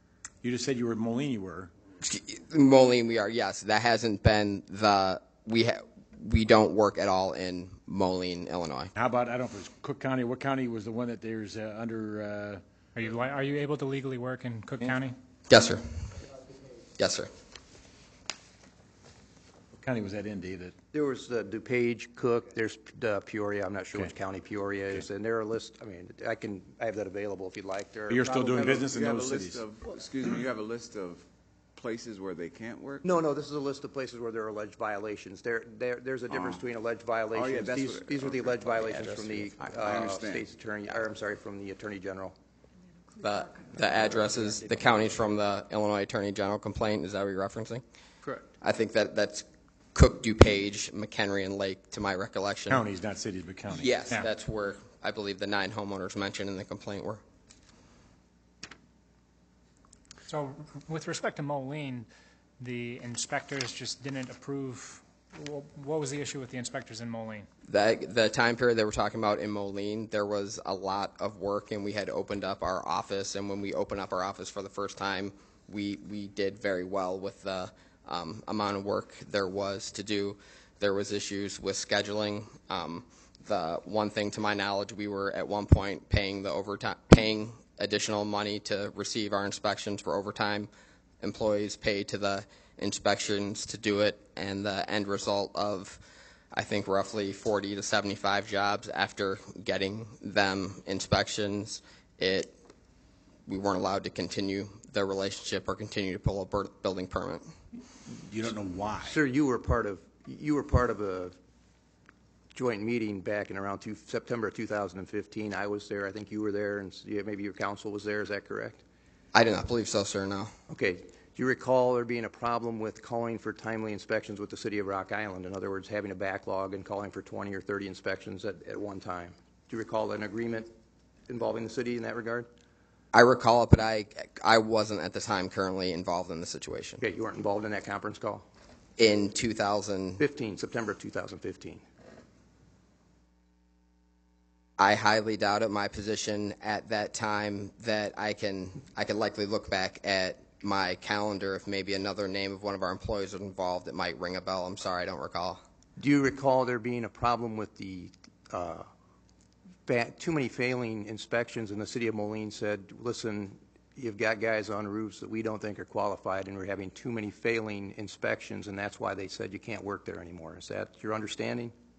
You just said you were Moline you were. Moline, we are yes. That hasn't been the we ha- we don't work at all in Moline, Illinois. How about, I don't know if it was Cook County, what county was the one that there's uh, under, uh, are you, li- are you able to legally work in Cook County? Yes, sir. Yes, sir. what county was that in, Dave? that- There was uh, DuPage, Cook, there's uh, Peoria, I'm not sure which Okay. county Peoria is, and there are lists, I mean, I can, I have that available if you'd like. There are- You're still doing You have a- business in you have those a list cities? of- Excuse me, you have a list of places where they can't work? No, no, this is a list of places where there are alleged violations. There, there, there's a difference between alleged violations. that's These, what- these were the okay. alleged violations from the I- I uh, understand. state's attorney, or I'm sorry, from the Attorney General. The the addresses, the counties from the Illinois Attorney General complaint. Is that what you're referencing? Correct. I think that that's Cook, DuPage, McHenry, and Lake, to my recollection. Counties, not cities, but counties. Yes, Yeah. that's where I believe the nine homeowners mentioned in the complaint were. So with respect to Moline, the inspectors just didn't approve, wh- what was the issue with the inspectors in Moline? That the time period that we're talking about in Moline, there was a lot of work, and we had opened up our office. And when we opened up our office for the first time, we we did very well with the um, amount of work there was to do. There was issues with scheduling. Um, the one thing, to my knowledge, we were at one point paying the overtime, paying additional money to receive our inspections for overtime employees pay to the inspections to do it, and the end result of, I think, roughly 40 to 75 jobs after getting them inspections, it, we weren't allowed to continue the relationship or continue to pull a bur- building permit. You don't know why. Sir, you were part of, you were part of a joint meeting back in around two, September of 2015. I was there, I think you were there, and s- yeah, maybe your counsel was there, is that correct? I do not believe so, sir, no. Okay, do you recall there being a problem with calling for timely inspections with the city of Rock Island? In other words, having a backlog and calling for 20 or 30 inspections at, at one time? Do you recall an agreement involving the city in that regard? I recall it, but I, I wasn't at the time currently involved in the situation. Okay, you weren't involved in that conference call? In 2000, 15, September of 2015. I highly doubt it. My position at that time that I can I could likely look back at my calendar if maybe another name of one of our employees was involved. It might ring a bell. I'm sorry, I don't recall. Do you recall there being a problem with the, uh, fa- too many failing inspections, and the city of Moline said, listen, you've got guys on roofs that we don't think are qualified, and we're having too many failing inspections, and that's why they said you can't work there anymore. Is that your understanding?